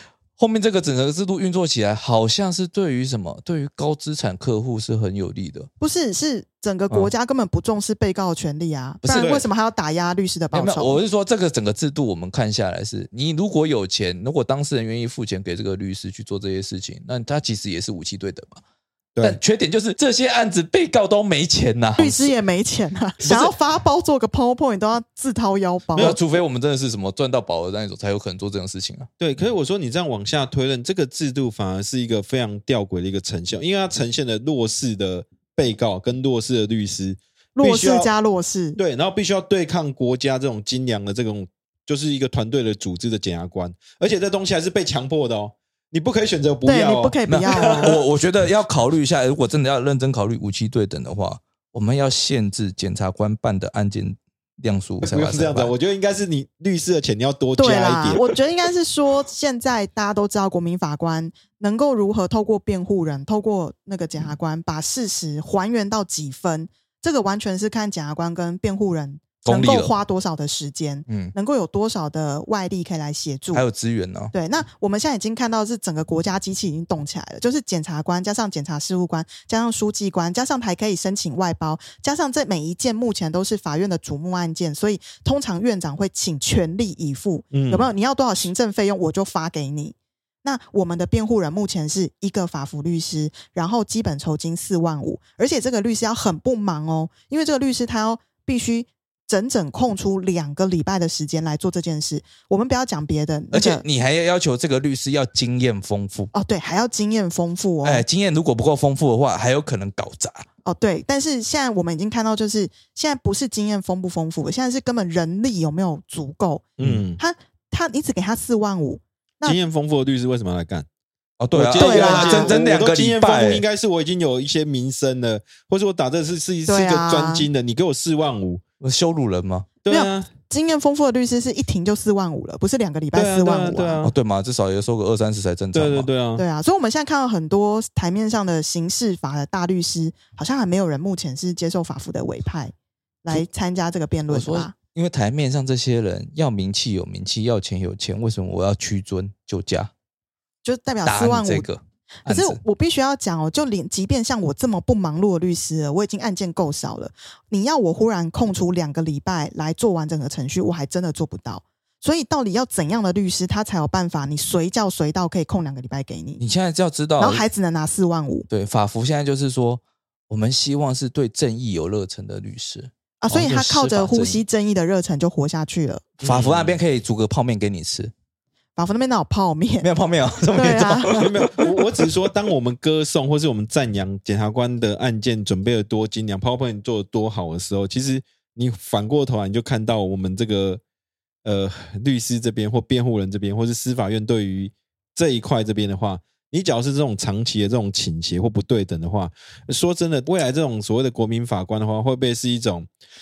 后面这个整个制度运作起来，好像是对于什么，对于高资产客户是很有利的。不是是整个国家根本不重视被告的权利啊，不不是然对为什么还要打压律师的没有报没有，我酬？是说这个整个制度，我们看下来是，你如果有钱，如果当事人愿意付钱给这个律师去做这些事情，那他其实也是武器对等嘛。但对缺点就是这些案子被告都没钱呐、律师也没钱啊，想要发包做个 PowerPoint 都要自掏腰包没。有，除非我们真的是什么赚到宝的那一种，才有可能做这种事情 啊。对。可是我说你这样往下推论，这个制度反而是一个非常吊诡的一个呈现，因为它呈现了弱势的被告跟弱势的律师，弱必须要势加弱势，对，然后必须要对抗国家这种精良的这种，就是一个团队的组织的检察官，而且这东西还是被强迫的哦，你不可以选择不对要、哦，你不可以不要啊。 我我觉得要考虑一下，如果真的要认真考虑武器对等的话，我们要限制检察官办的案件量数。不用这样子啊，我觉得应该是你律师的钱你要多加对一啦，点。我觉得应该是说，现在大家都知道国民法官能够如何透过辩护人、透过那个检察官把事实还原到几分，这个完全是看检察官跟辩护人功能力够了花多少的时间，嗯，能够有多少的外力可以来协助还。有资源呢、对，那我们现在已经看到是整个国家机器已经动起来了，就是检察官加上检察事务官加上书记官，加上还可以申请外包，加上这每一件目前都是法院的瞩目案件，所以通常院长会请全力以赴，嗯有没有？你要多少行政费用我就发给你。那我们的辩护人目前是一个法服律师，然后基本酬金四万五，而且这个律师要很不忙哦，因为这个律师他要必须整整空出两个礼拜的时间来做这件事。我们不要讲别的，那而个且你还要要求这个律师要经验丰富。哦，对，还要经验丰富哦。哎，经验如果不够丰富的话，还有可能搞砸。哦，对，但是现在我们已经看到，就是现在不是经验丰不丰富，现在是根本人力有没有足够。嗯，他他你只给他四万五，那经验丰富的律师为什么要来干？哦，对啊，我今天对啦有一些整整两我个都经礼验丰拜富，应该是我已经有一些名声了，或者我打这是是是一对个啊专精的，你给我四万五，我羞辱人吗？对没啊，经验丰富的律师是一停就四万五了，不是两个礼拜对啊，四对万啊，五对哦，啊，对嘛，至少也收个二三十才正常对嘛。对对啊，对啊，所以我们现在看到很多台面上的刑事法的大律师，好像还没有人目前是接受法服的委派来参加这个辩我论的说吧？，因为台面上这些人要名气有名气，要钱有钱，为什么我要屈尊就价？就代表答啊四万案五。这个，可是案子我必须要讲哦，就连即便像我这么不忙碌的律师了，我已经案件够少了，你要我忽然空出两个礼拜来做完整个程序，我还真的做不到。所以到底要怎样的律师，他才有办法你随叫随到可以空两个礼拜给你，你现在就要知道，然后还只能拿四万五对法服现在就是说，我们希望是对正义有热忱的律师，啊？所以他靠着呼哦这是司法正吸义正义的热忱就活下去了。法服那边可以煮个泡面给你吃，法服那边哪有泡面没？有泡面啊，这么对严重？啊，没有没有，我我只是说，当我们歌颂或是我们赞扬检察官的案件准备的多精良，PowerPoint 做的多好的时候，其实你反过头来你就看到我们这个呃律师这边或辩护人这边，或是司法院对于这一块这边的话，你只要是这种长期的这种倾斜或不对等的话，说真的，未来这种所谓的国民法官的话，会不会是一种